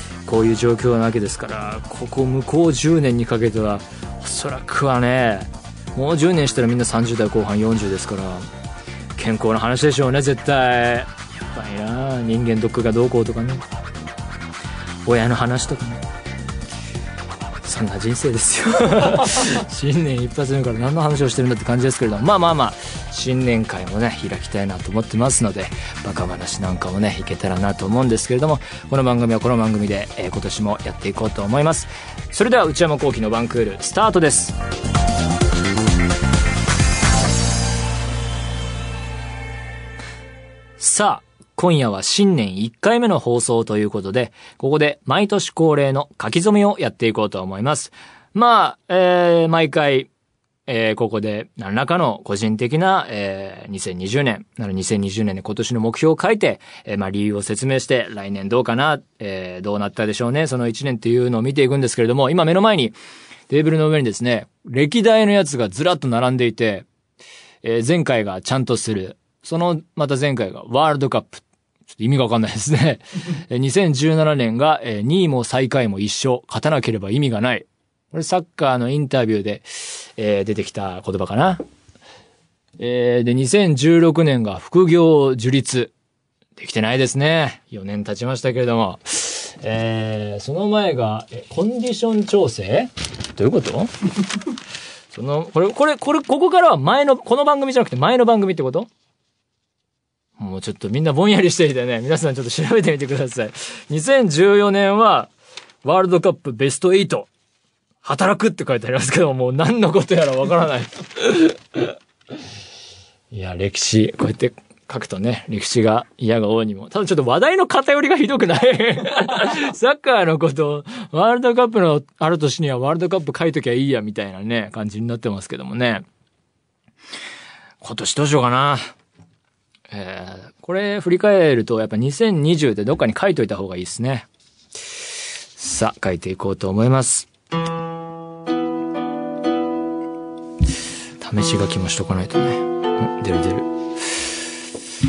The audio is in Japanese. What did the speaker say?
こういう状況なわけですからここ向こう10年にかけてはおそらくはねもう10年したらみんな30代後半40ですから健康な話でしょうね絶対やっぱりな人間ドックがどうこうとかね親の話とかねそんな人生ですよ 新年一発目から何の話をしてるんだって感じですけれどもまあまあまあ新年会もね開きたいなと思ってますのでバカ話なんかもねいけたらなと思うんですけれどもこの番組はこの番組で、えー、今年もやっていこうと思いますそれでは内山聖輝のワンクールスタートですさあ今夜は新年1回目の放送ということで、ここで毎年恒例の書き初めをやっていこうと思います。まあ、えー、毎回、えー、ここで何らかの個人的な、えー、2020年、なの2020年で今年の目標を書いて、えー、まあ理由を説明して、来年どうかな、えー、どうなったでしょうね、その1年っていうのを見ていくんですけれども、今目の前に、テーブルの上にですね、歴代のやつがずらっと並んでいて、えー、前回がちゃんとする、その、また前回がワールドカップ。ちょっと意味がわかんないですね。2017年が2位も最下位も一緒。勝たなければ意味がない。これサッカーのインタビューで、えー、出てきた言葉かな。えー、で、2016年が副業樹立。できてないですね。4年経ちましたけれども。えー、その前が、コンディション調整どういうことその、これ、これ、これ、ここからは前の、この番組じゃなくて前の番組ってこともうちょっとみんなぼんやりしていてね、皆さんちょっと調べてみてください。2014年は、ワールドカップベスト8。働くって書いてありますけど、もう何のことやらわからない。いや、歴史、こうやって書くとね、歴史が嫌が多にも。ただちょっと話題の偏りがひどくない サッカーのこと、ワールドカップのある年にはワールドカップ書いときゃいいや、みたいなね、感じになってますけどもね。今年どうしようかな。えー、これ振り返るとやっぱ2020でどっかに書いといた方がいいですね。さあ、書いていこうと思います。試し書きもしとかないとね。出る出る。